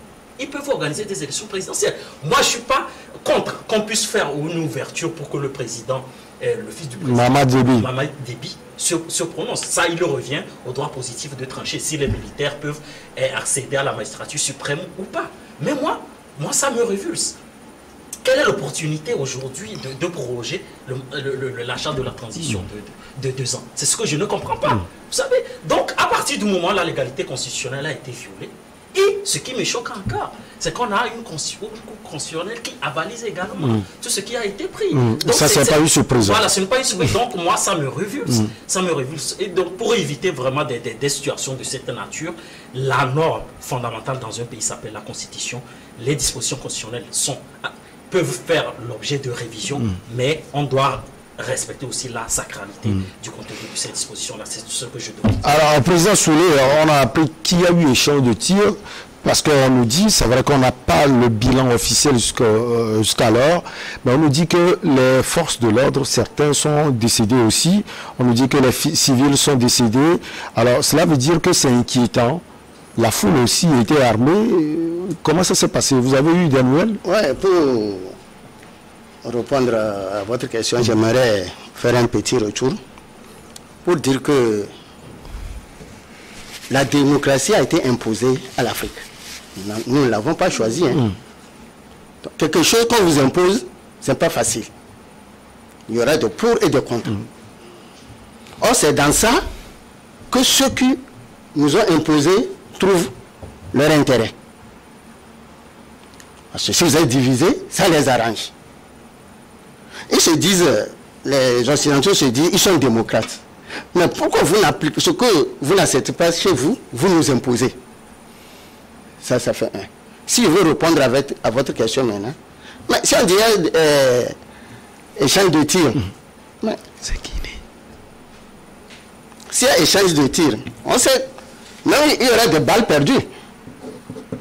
Ils peuvent organiser des élections présidentielles. Moi, je ne suis pas contre qu'on puisse faire une ouverture pour que le président, le fils du président, Mamad Déby, se, se, prononce. Ça, il revient au droit positif de trancher si les militaires peuvent eh, accéder à la magistrature suprême ou pas. Mais moi, moi, ça me révulse. Quelle est l'opportunité aujourd'hui de, proroger l'achat de la transition de, deux ans? C'est ce que je ne comprends pas. Mm. Vous savez Donc, à partir du moment où la légalité constitutionnelle a été violée, et ce qui me choque encore, c'est qu'on a une constitution constitutionnelle qui avalise également mm. tout ce qui a été pris. Mm. Donc, ça, c'est pas une surprise. Voilà, ce n'est pas une surprise. Donc, moi, ça me révulse. Ça me révulse. Et donc, pour éviter vraiment des, des situations de cette nature, la norme fondamentale dans un pays s'appelle la Constitution. Les dispositions constitutionnelles sont peuvent faire l'objet de révision, mm. mais on doit respecter aussi la sacralité mm. du contenu de ces dispositions-là. C'est ce que je demande. Alors, Président Soulé, on a appris qu'il y a eu échange de tirs parce qu'on nous dit, c'est vrai qu'on n'a pas le bilan officiel euh, jusqu'alors, mais on nous dit que les forces de l'ordre, certains sont décédés aussi. On nous dit que les civils sont décédés. Alors, cela veut dire que c'est inquiétant. La foule aussi était armée. Comment ça s'est passé? Vous avez eu des nouvelles? Oui, pour répondre à votre question, j'aimerais faire un petit retour pour dire que la démocratie a été imposée à l'Afrique. Nous ne l'avons pas choisi. Hein. Hmm. Quelque chose qu'on vous impose, ce n'est pas facile. Il y aura de pour et de contre. Hmm. Or, c'est dans ça que ceux qui nous ont imposé trouvent leur intérêt. Parce que si vous êtes divisé, ça les arrange. Ils se disent, les Occidentaux se disent, ils sont démocrates. Mais pourquoi vous n'appliquez ce que vous n'acceptez pas chez vous, vous nous imposez? Ça, ça fait un. Si je veux répondre à votre question maintenant, mais si on dirait euh, échange de tir, c'est qui S'il y a échange de tir, on sait, même il y aurait des balles perdues.